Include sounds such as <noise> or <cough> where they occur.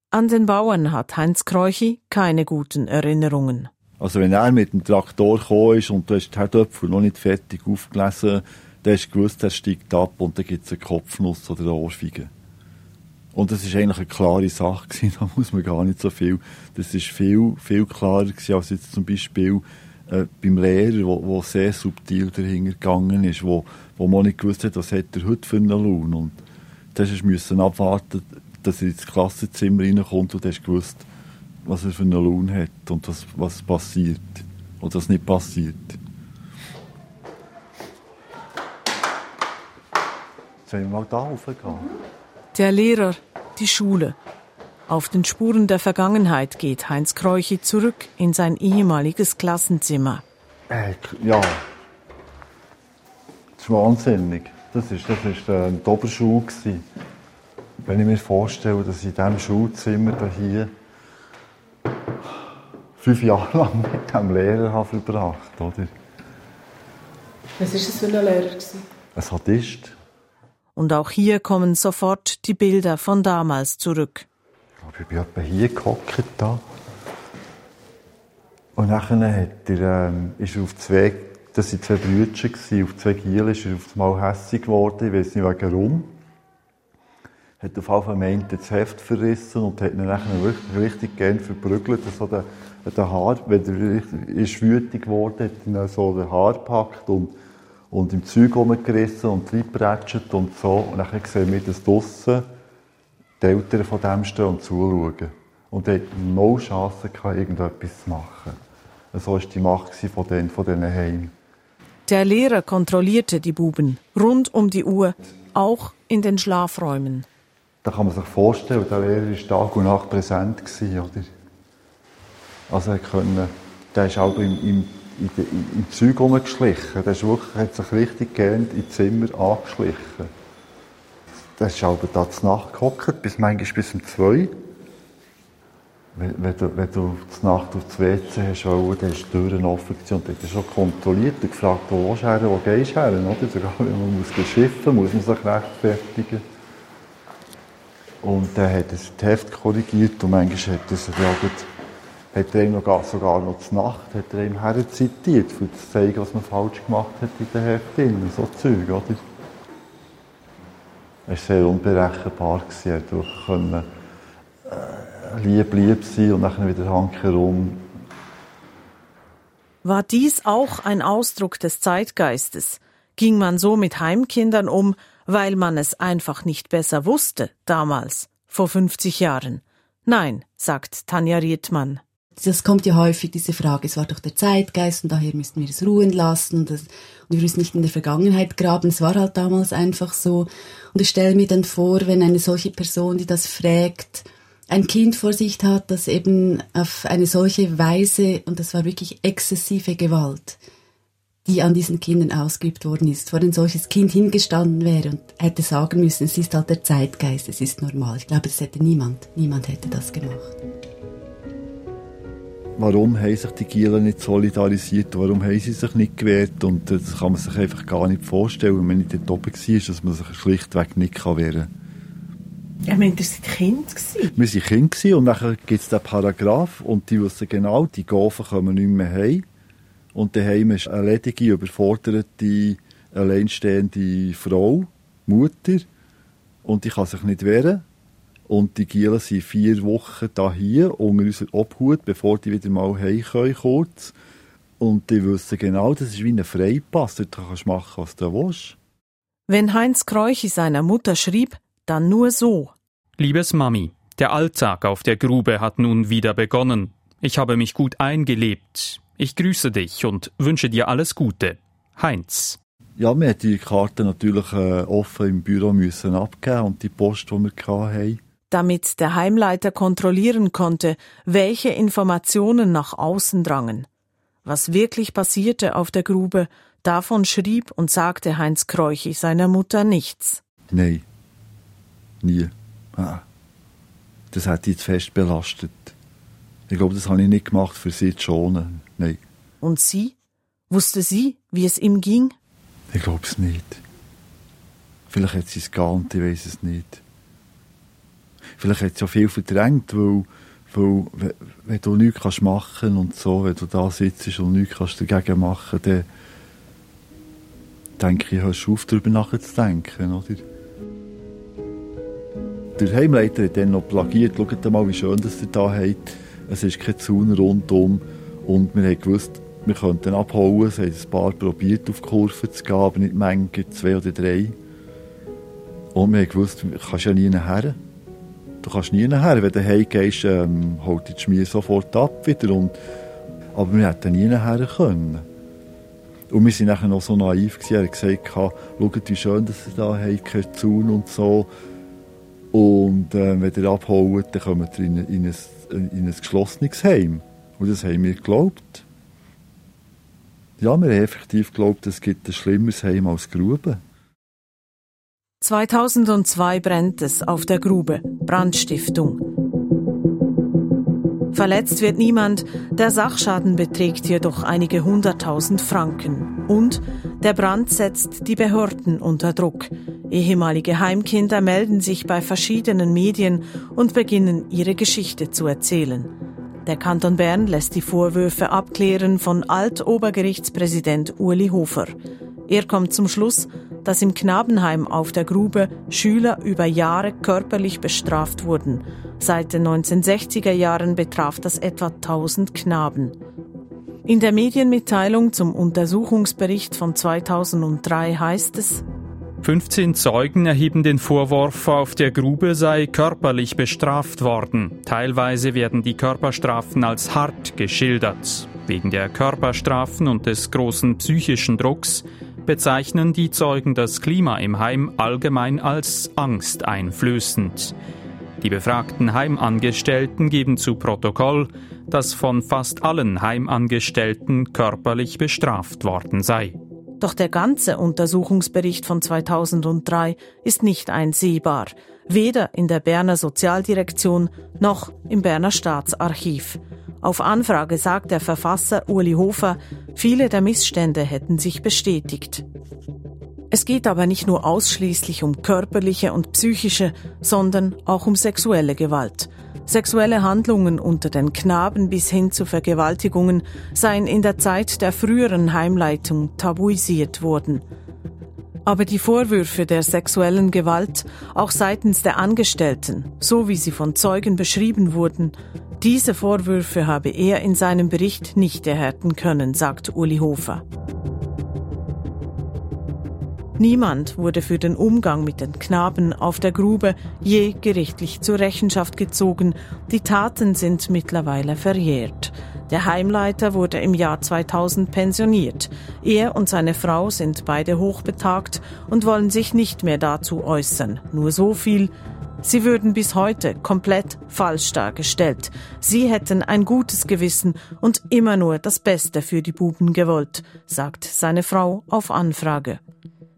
An den Bauern hat Heinz Kreuchi keine guten Erinnerungen. Also wenn er mit dem Traktor gekommen ist und du hast die Herdöpfel noch nicht fertig aufgelesen, dann hast du gewusst, er steigt ab und dann gibt es einen Kopfnuss oder eine Ohrfeige. Und das ist eigentlich eine klare Sache gewesen, <laughs> da muss man gar nicht so viel. Das ist viel, viel klarer gewesen als jetzt zum Beispiel äh, beim Lehrer, wo, wo sehr subtil dahinter gegangen ist, wo, wo man nicht gewusst hat, was hat er heute für einen Lohn. Und das müssen abwarten, dass er ins Klassenzimmer reinkommt und hast gewusst, was er für einen Lohn hat und was, was passiert oder was nicht passiert. Sollen wir mal da raufgehen? Der Lehrer, die Schule. Auf den Spuren der Vergangenheit geht Heinz Kreuchi zurück in sein ehemaliges Klassenzimmer. Äh, ja. Das ist wahnsinnig. Das ist, das ist äh, die Oberschule. Gewesen. Wenn ich mir vorstelle, dass ich in diesem Schulzimmer hier fünf Jahre lang <laughs> mit diesem Lehrer habe verbracht oder? Was war es für ein Lehrer? Ein Sadist. Und auch hier kommen sofort die Bilder von damals zurück ich bin etwa hier gehockt da. Und nachher hat er, ähm, ist er auf zwei, das waren zwei Brüder, auf zwei Gielen ist er auf einmal hässlich geworden, ich weiß nicht wegen warum. Hat auf jeden Fall meint, das Heft verrissen und hat ihn nachher wirklich richtig gern verprügelt. So den, den Haar, wenn er ist wütig geworden, hat ihn so den Haar gepackt und, und im Zeug rumgerissen und reingepratscht und so. Und dann sehen wir das draussen die Eltern von dem stehen und zuschauen. Und er hatte no Chance, irgendetwas zu machen. So war die Macht von diesen, von diesen Heimen. Der Lehrer kontrollierte die Buben rund um die Uhr, auch in den Schlafräumen. Da kann man sich vorstellen, der Lehrer war Tag und Nacht präsent. oder? Also er konnte, der ist auch im, im, im, im Zeug rumgeschlichen. Der ist wirklich, hat sich richtig gern im Zimmer angeschlichen. Da ist aber da zur Nacht gehockt, bis manchmal bis um zwei. Wenn, wenn, du, wenn du zur Nacht auf das WC hast, dann ist die Türen offen und dann hat er schon kontrolliert und gefragt, wo willst du her, wo gehst du her, oder? Sogar wenn man muss schiffen muss man sich rechtfertigen. Und dann hat er das Heft korrigiert und manchmal hat er sich hat er ihm noch, sogar noch zur Nacht hat er ihm herzitiert, um zu zeigen, was man falsch gemacht hat in den Heften, so Zeug, oder? Er war sehr unberechenbar. Er konnte äh, lieb, lieb sein und dann wieder herum. War dies auch ein Ausdruck des Zeitgeistes? Ging man so mit Heimkindern um, weil man es einfach nicht besser wusste, damals, vor 50 Jahren? Nein, sagt Tanja Riedmann. Das kommt ja häufig, diese Frage, es war doch der Zeitgeist und daher müssten wir es ruhen lassen und, das, und wir müssen nicht in der Vergangenheit graben. Es war halt damals einfach so. Und ich stelle mir dann vor, wenn eine solche Person, die das fragt, ein Kind vor sich hat, das eben auf eine solche Weise, und das war wirklich exzessive Gewalt, die an diesen Kindern ausgeübt worden ist, vor ein solches Kind hingestanden wäre und hätte sagen müssen, es ist halt der Zeitgeist, es ist normal. Ich glaube, es hätte niemand, niemand hätte das gemacht. Warum haben sich die Gielen nicht solidarisiert? Warum haben sie sich nicht gewehrt? Und das kann man sich einfach gar nicht vorstellen, wenn man nicht dort oben war, dass man sich schlichtweg nicht wehren kann. Ich meine, ihr seid Kind gewesen. Wir waren Kind und dann gibt es den Paragraph und die wissen genau, die Gofen kommen nicht mehr heim. Und daheim ist eine ledige, überforderte, alleinstehende Frau, Mutter, und die kann sich nicht wehren. Und die Gielen sind vier Wochen da hier unter unserer Obhut, bevor die wieder mal heim können, kurz. Und die wissen genau, das ist wie ein Freipass, dort kannst du machen, was du willst. Wenn Heinz Kreuchi seiner Mutter schrieb, dann nur so. Liebes Mami, der Alltag auf der Grube hat nun wieder begonnen. Ich habe mich gut eingelebt. Ich grüße dich und wünsche dir alles Gute. Heinz. Ja, wir mussten die Karte natürlich äh, offen im Büro müssen abgeben und die Post, die wir hatten. Damit der Heimleiter kontrollieren konnte, welche Informationen nach außen drangen. Was wirklich passierte auf der Grube, davon schrieb und sagte Heinz Kreuchi seiner Mutter nichts. Nein, Nie. Ah. Das hat zu fest belastet. Ich glaube, das habe ich nicht gemacht, für sie zu schonen. Nein. Und sie? Wusste sie, wie es ihm ging? Ich glaube es nicht. Vielleicht hat sie es geahnt, ich weiß es nicht. Vielleicht hat sie auch viel verdrängt, weil, weil wenn du nichts kannst machen und so, wenn du da sitzt und nichts kannst dagegen machen, dann denke ich, hörst du auf, darüber nachzudenken, oder? Der Heimleiter hat dann noch plagiert, schaut mal, wie schön das ihr da habt. Es ist kein Zaun rundum und wir haben gewusst, wir könnten abhauen. Es haben ein paar probiert, auf die Kurve zu gehen, aber nicht Menge, zwei oder drei. Und wir haben gewusst, du kannst ja nie her. Du kannst nie her. Wenn du heimgehst, ähm, holt die Schmier sofort ab wieder. Und, aber wir hätten nie her können. Und wir waren nachher noch so naiv, gewesen. er hat gesagt, schaut, wie schön dass ihr da habt, kein Zaun und so. Und äh, wenn ihr abhaut, dann kommt ihr in, in, ein, in ein geschlossenes Heim. Und das haben wir geglaubt. Ja, wir haben effektiv geglaubt, es gibt ein schlimmeres Heim als Grube. 2002 brennt es auf der Grube. Brandstiftung. Verletzt wird niemand, der Sachschaden beträgt jedoch einige hunderttausend Franken. Und der Brand setzt die Behörden unter Druck. Ehemalige Heimkinder melden sich bei verschiedenen Medien und beginnen ihre Geschichte zu erzählen. Der Kanton Bern lässt die Vorwürfe abklären von Altobergerichtspräsident Uli Hofer. Er kommt zum Schluss, dass im Knabenheim auf der Grube Schüler über Jahre körperlich bestraft wurden. Seit den 1960er Jahren betraf das etwa 1000 Knaben. In der Medienmitteilung zum Untersuchungsbericht von 2003 heißt es, 15 Zeugen erheben den Vorwurf, auf der Grube sei körperlich bestraft worden. Teilweise werden die Körperstrafen als hart geschildert. Wegen der Körperstrafen und des großen psychischen Drucks bezeichnen die Zeugen das Klima im Heim allgemein als angsteinflößend. Die befragten Heimangestellten geben zu Protokoll, dass von fast allen Heimangestellten körperlich bestraft worden sei. Doch der ganze Untersuchungsbericht von 2003 ist nicht einsehbar, weder in der Berner Sozialdirektion noch im Berner Staatsarchiv. Auf Anfrage sagt der Verfasser Uli Hofer, viele der Missstände hätten sich bestätigt. Es geht aber nicht nur ausschließlich um körperliche und psychische, sondern auch um sexuelle Gewalt. Sexuelle Handlungen unter den Knaben bis hin zu Vergewaltigungen seien in der Zeit der früheren Heimleitung tabuisiert worden. Aber die Vorwürfe der sexuellen Gewalt, auch seitens der Angestellten, so wie sie von Zeugen beschrieben wurden, Diese Vorwürfe habe er in seinem Bericht nicht erhärten können, sagt Uli Hofer. Niemand wurde für den Umgang mit den Knaben auf der Grube je gerichtlich zur Rechenschaft gezogen. Die Taten sind mittlerweile verjährt. Der Heimleiter wurde im Jahr 2000 pensioniert. Er und seine Frau sind beide hochbetagt und wollen sich nicht mehr dazu äußern. Nur so viel. Sie würden bis heute komplett falsch dargestellt. Sie hätten ein gutes Gewissen und immer nur das Beste für die Buben gewollt, sagt seine Frau auf Anfrage.